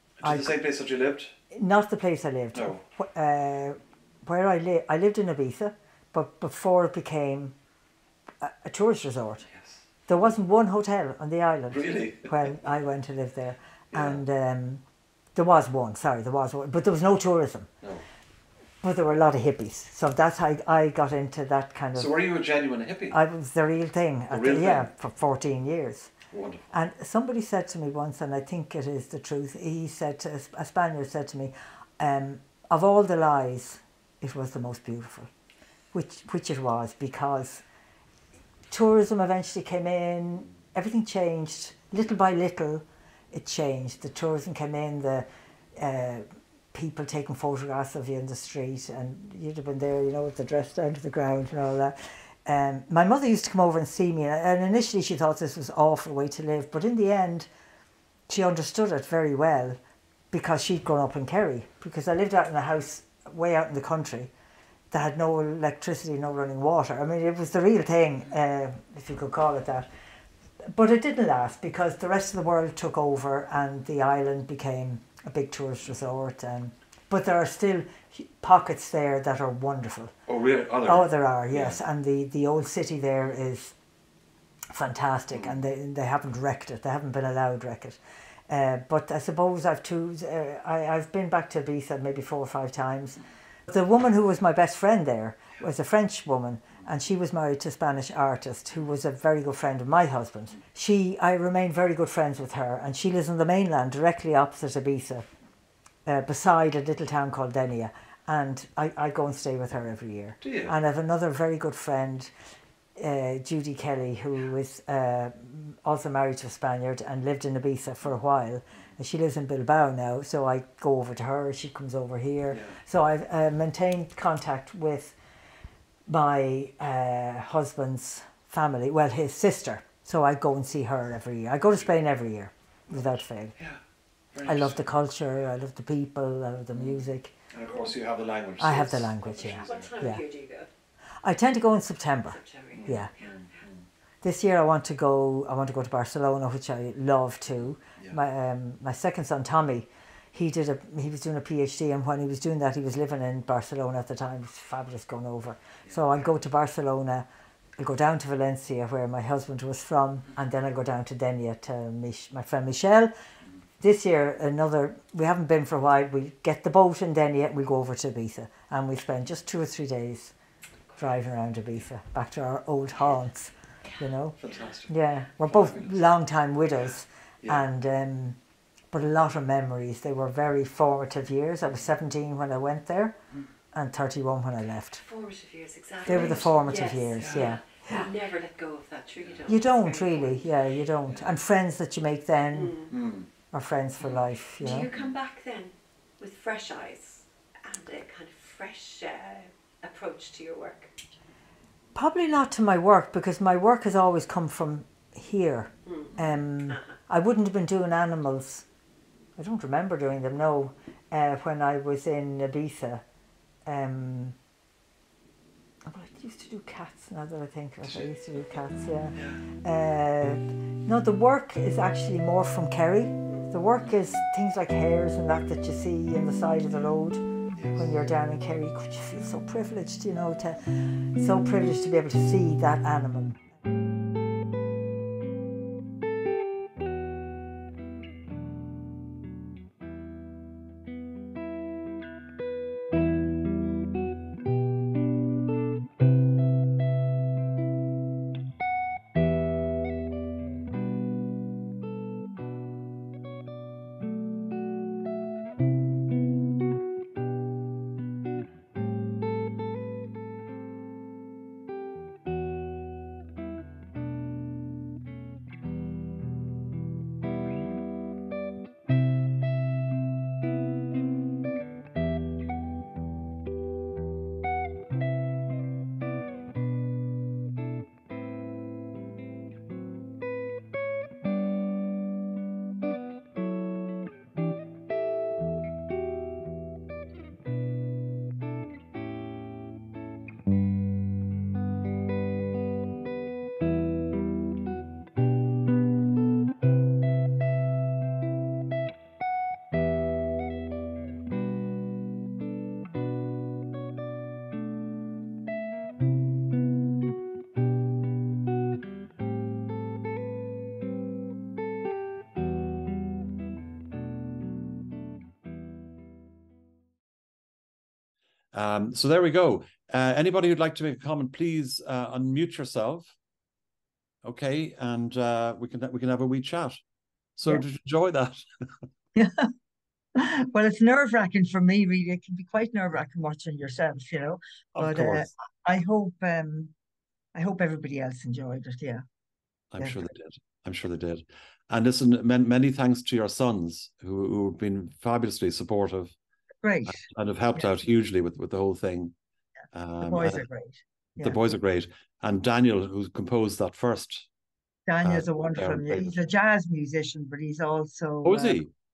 To I- the same place that you lived? not the place I lived. No. Uh, where I live, I lived in Ibiza, but before it became a, a tourist resort. Yes. There wasn't one hotel on the island Really? when I went to live there, Yeah. and um, there was one. Sorry, there was one, but there was no tourism. No. But there were a lot of hippies, so that's how I got into that kind of. So were you a genuine hippie? I was the real thing. at real yeah, thing? for fourteen years. Wonderful. And somebody said to me once, and I think it is the truth. He said to a Spaniard said to me, um, "Of all the lies, it was the most beautiful," which which it was because tourism eventually came in. Everything changed little by little. It changed. The tourism came in. The uh, people taking photographs of you in the street, and you'd have been there, you know, with the dress down to the ground and all that. Um, my mother used to come over and see me, and initially she thought this was awful way to live, but in the end, she understood it very well because she'd grown up in Kerry. Because I lived out in a house way out in the country that had no electricity, no running water. I mean, it was the real thing, uh, if you could call it that. But it didn't last because the rest of the world took over and the island became a big tourist resort. And but there are still pockets there that are wonderful. Oh, really? Other? Oh, there are yes, and the the old city there is fantastic, and they they haven't wrecked it. They haven't been allowed wreck it. Uh, but I suppose I've two. Uh, I I've been back to Ibiza maybe four or five times. The woman who was my best friend there was a French woman, and she was married to a Spanish artist who was a very good friend of my husband. She, I remain very good friends with her, and she lives on the mainland, directly opposite Ibiza, uh, beside a little town called Denia. And I, I go and stay with her every year. Do you? And I have another very good friend, uh, Judy Kelly, who is uh, also married to a Spaniard and lived in Ibiza for a while. And she lives in Bilbao now, so I go over to her. She comes over here. Yeah. So I've uh, maintained contact with my uh, husband's family, well, his sister. So I go and see her every year. I go to Spain every year, without fail. Yeah. I love the culture, I love the people, I love the music. And of course, you have the language. I have the language, yeah. What time Yeah. of year do you go? I tend to go in September. September. Yeah. This year I want to go. I want to go to Barcelona, which I love too. Yeah. My um, my second son Tommy, he did a he was doing a PhD, and when he was doing that, he was living in Barcelona at the time. It was fabulous going over. So I'll go to Barcelona. I'll go down to Valencia, where my husband was from, and then I'll go down to Denia to Mich- my friend Michelle. This year, another we haven't been for a while. We get the boat in Denia. We go over to Ibiza, and we spend just two or three days driving around Ibiza, back to our old haunts, you know. Fantastic. Yeah, we're both long time widows, Yeah. and um, but a lot of memories. They were very formative years. I was seventeen when I went there, and thirty-one when I left. Formative years, exactly. They were the formative Yes, years. Yeah. You never let go of that, true you don't. You don't really, important. yeah, you don't. And friends that you make then Mm. are friends for life, you Do know. you come back then with fresh eyes and a kind of fresh uh, approach to your work? Probably not to my work because my work has always come from here. Um, I wouldn't have been doing animals. I don't remember doing them. No, uh, when I was in Ibiza, um, I used to do cats. Now that I think of it, I used to do cats. Yeah. Uh, no, the work is actually more from Kerry. The work is things like hares and that that you see in the side of the road when you're down in Kerry. Could you feel so privileged, you know, to so privileged to be able to see that animal. Um, so there we go. Uh, anybody who'd like to make a comment, please uh, unmute yourself. Okay, and uh, we can we can have a wee chat. So Yeah. did you enjoy that? Yeah. Well, it's nerve wracking for me, really. It can be quite nerve wracking watching yourself, you know. Of but uh, I hope um I hope everybody else enjoyed it. Yeah. I'm yeah. sure they did. I'm sure they did. And listen, man, many thanks to your sons who who have been fabulously supportive Great. and have helped Yeah. out hugely with with the whole thing. The Um, boys are great. the boys are great, and Daniel, who composed that first. Daniel's uh, a wonderful they're mu- great. he's a jazz musician, but he's also Oh, is he?